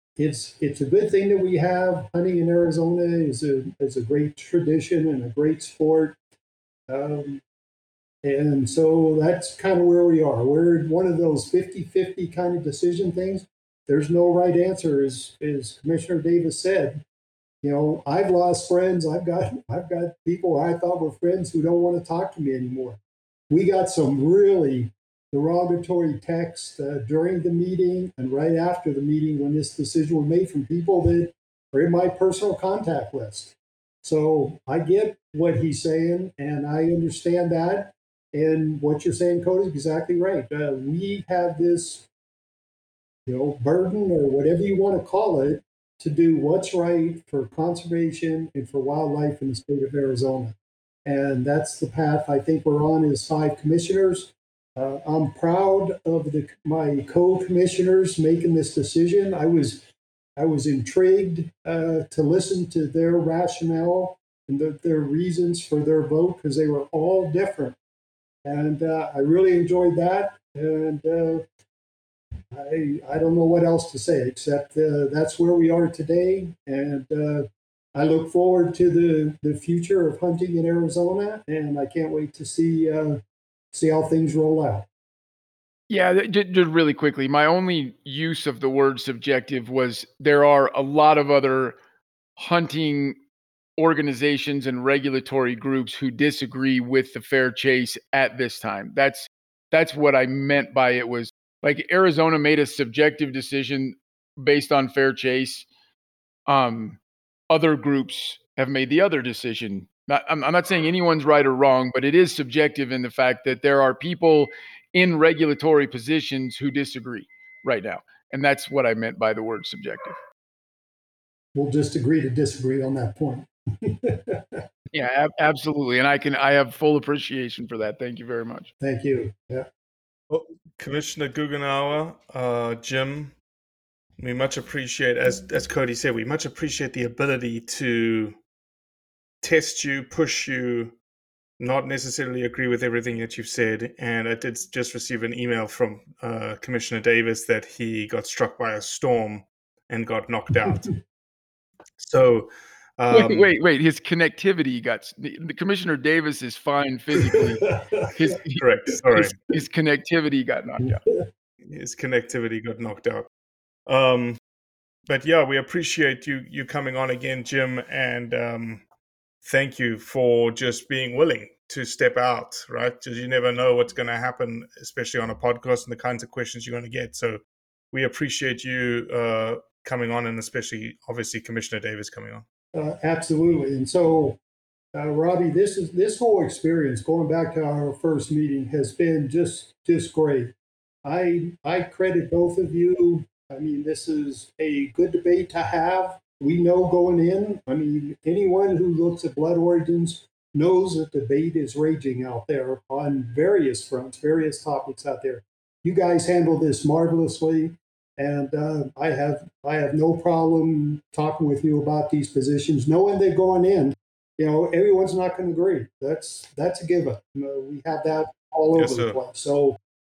it's it's a good thing that we have hunting in Arizona is a is a great tradition and a great sport. Um, and so that's kind of where we are. We're one of those 50-50 kind of decision things. There's no right answer, as, as Commissioner Davis said you know, I've lost friends. I've got I've got people I thought were friends who don't want to talk to me anymore. We got some really derogatory text uh, during the meeting and right after the meeting when this decision was made from people that are in my personal contact list. So I get what he's saying and I understand that. And what you're saying, Cody, is exactly right. Uh, we have this, you know, burden or whatever you want to call it to do what's right for conservation and for wildlife in the state of Arizona. And that's the path I think we're on as five commissioners. Uh, I'm proud of the, my co-commissioners making this decision. I was I was intrigued uh, to listen to their rationale and the, their reasons for their vote because they were all different, and uh, I really enjoyed that. And uh, I, I don't know what else to say except uh, that's where we are today. And uh, I look forward to the, the future of hunting in Arizona, and I can't wait to see uh, see how things roll out. Yeah, just really quickly, my only use of the word subjective was there are a lot of other hunting organizations and regulatory groups who disagree with the fair chase at this time. That's that's what I meant by it was like Arizona made a subjective decision based on fair chase. Um, other groups have made the other decision. Not, I'm, I'm not saying anyone's right or wrong, but it is subjective in the fact that there are people in regulatory positions who disagree right now. And that's what I meant by the word subjective. We'll just agree to disagree on that point. yeah, ab- absolutely. And I can, I have full appreciation for that. Thank you very much. Thank you. Yeah. Well, Commissioner Goughnour, uh, Jim, we much appreciate, as as Cody said, we much appreciate the ability to test you, push you, not necessarily agree with everything that you've said. And I did just receive an email from uh, Commissioner Davis that he got struck by a storm and got knocked out. so um, wait, wait, wait. His connectivity got the, the Commissioner Davis is fine physically. His correct. Sorry, his, his, connectivity got knocked out. His connectivity got knocked out. Um, but yeah, we appreciate you you coming on again, Jim, and um, thank you for just being willing to step out. Right, because you never know what's going to happen, especially on a podcast and the kinds of questions you're going to get. So we appreciate you uh, coming on, and especially obviously Commissioner Davis coming on. Uh, absolutely. And so, uh, Robbie, this is this whole experience going back to our first meeting has been just just great. I I credit both of you. I mean, this is a good debate to have. We know going in. I mean, anyone who looks at blood origins knows that debate is raging out there on various fronts, various topics out there. You guys handle this marvelously and uh, I have I have no problem talking with you about these positions, knowing they're going in. You know, everyone's not going to agree. That's that's a given. You know, we have that all over yes, the place. So